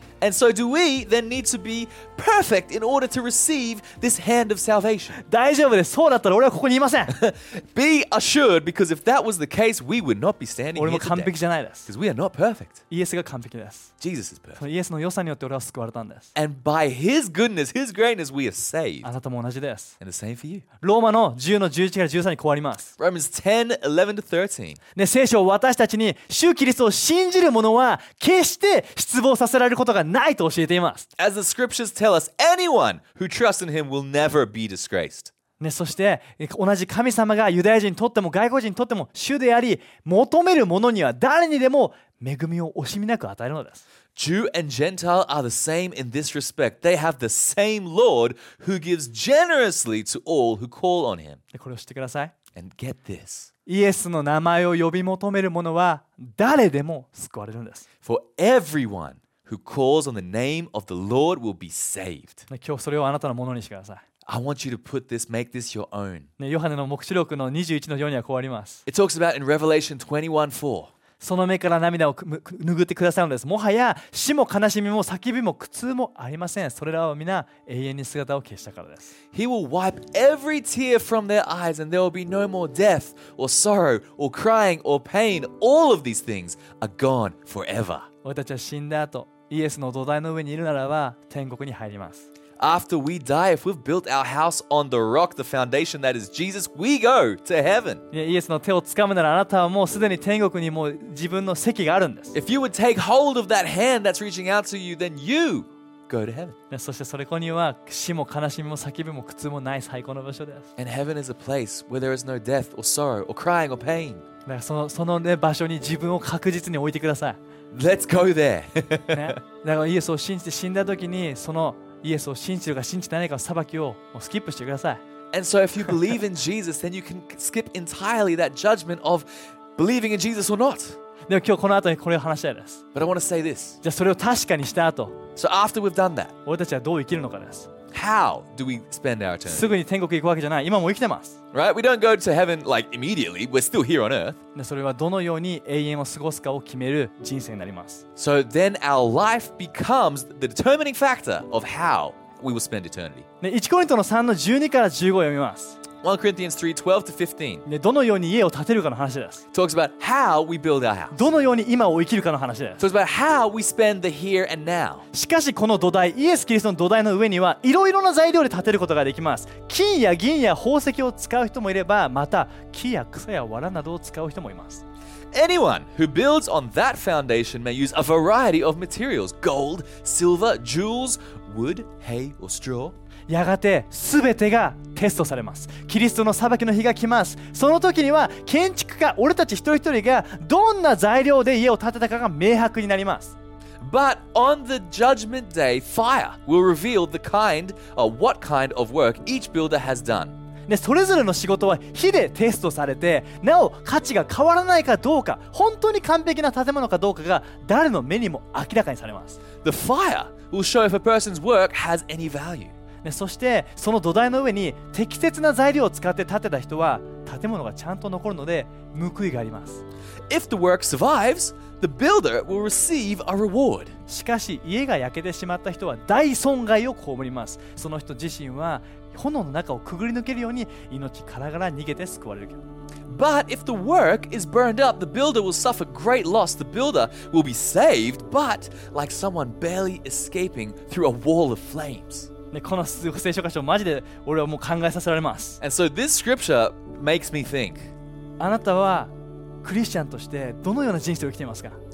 And so do we then need to be perfect in order to receive this hand of salvation. 大丈夫ですそうだったら俺はここにいませ ん Be assured because if that was the case, we would not be standing 俺も here 完 today 璧じゃないです because we are not perfect. イエスが完璧です Jesus is そ perfect. のイエスの良さによって俺は救われたんです And by his goodness, his greatness, we are saved. あなたも同じです And the same for you. ローマの10の11から13に変わります Romans 10, 11 to 13. ね聖書を私たちに主キリストを信じる者は決して失望させられることがないと教えています、 As the scriptures tell us, anyone who trusts in him will never be disgraced. ね、そしてえ同じ神様がユダヤ人にとっても外国人にとっても主であり求める者には誰にでも恵みを惜しみなく与えるのです Jew and Gentile are the same in this respect. They have the same Lord who gives generously to all who call on him. でこれを知ってください And get this イエスの名前を呼び求める者は誰でも救われるんです。 for everyone who calls on the name of the Lord will be saved. ね今日それをあなたのものにしてくださ I want you to put this, make this your own. い。ね、ヨハネの黙示録の21の4にはこうあります。 It talks about in Revelation 21 4. その目から涙をくむく拭ってくださるのです。もはや死も悲しみも叫びも苦痛もありません。それらは皆永遠に姿を消したからです。 He will wipe every tear from their eyes, and there will be no more death, or sorrow, or crying, or pain. All of these things are gone forever. 俺たちは死んだ後、イエスの土台の上にいるならば天国に入ります。 After we die, if we've built our house on the rock, the foundation that is Jesus, we go to heaven. ねイエスの手をつかむならあなたはもうすでに天国にもう自分の席があるんです。 If you would take hold of that hand that's reaching out to you, then you go to heaven. ねそしてそれこには死も悲しみも叫びも苦痛もない最高の場所です。 And heaven is a place where there is no death, or sorrow, or crying, or pain. だからそのその、ね、場所に自分を確実に置いてくださ Let's go there. い、ね、だからイエスを信じて死んだ時にそのイエスを信じるか信じてないかの裁きをもうスキップしてください And so, if you believe in Jesus, then you can skip entirely that judgment of believing in Jesus or not. でも今日この後にこれを話したいです But I want to say this. じゃあそれを確かにした後 So, after we've done that, 俺たちはどう生きるのかです how do we spend our す eternity? ぐに天国行くわけじゃない今も生きてます Right? We don't go to heaven like immediately, we're still here on earth. でそれはどのように永遠を過ごすかを決める人生になります So, then our life becomes the determining factor of how we will spend eternity. で1コリントの3の12から15を読みます1 Corinthians 3 12 to 15でどのように家を建てるかの話です talks about how we build our house, どのように今を生きるかの話です talks about how we spend the here and now. しかしこの土台イエス・キリストの土台の上にはいろいろな材料で建てることができます金や銀や宝石を使う人もいればまた木や草や藁などを使う人もいます Anyone who builds on that foundation may use a variety of materials gold, silver, jewels, wood, hay, or straw. やがて全てがテストされますキリストの裁きの日が来ますその時には建築家俺たち一人一人がどんな材料で家を建てたかが明白になります But on the judgment day, fire will reveal the kind or what kind of work each builder has done. でそれぞれの仕事は火でテストされてなお価値が変わらないかどうか本当に完璧な建物かどうかが誰の目にも明らかにされます The fire will show if a person's work has any value. でそしてその土台の上に適切な材料を使って建てた人は建物がちゃんと残るので報いがあります If the work survives, the builder will receive a reward. しかし家が焼けてしまった人は大損害を被りますその人自身は炎の中をくぐり抜けるように命からがら逃げて救われるけど But if the work is burned up, the builder will suffer great loss. The builder will be saved, but like someone barely escaping through a wall of flames. でこの聖書箇所マジで俺はもう考えさせられます And so this scripture makes me think あなたはクリスチャンとしてどのような人生を生きていますか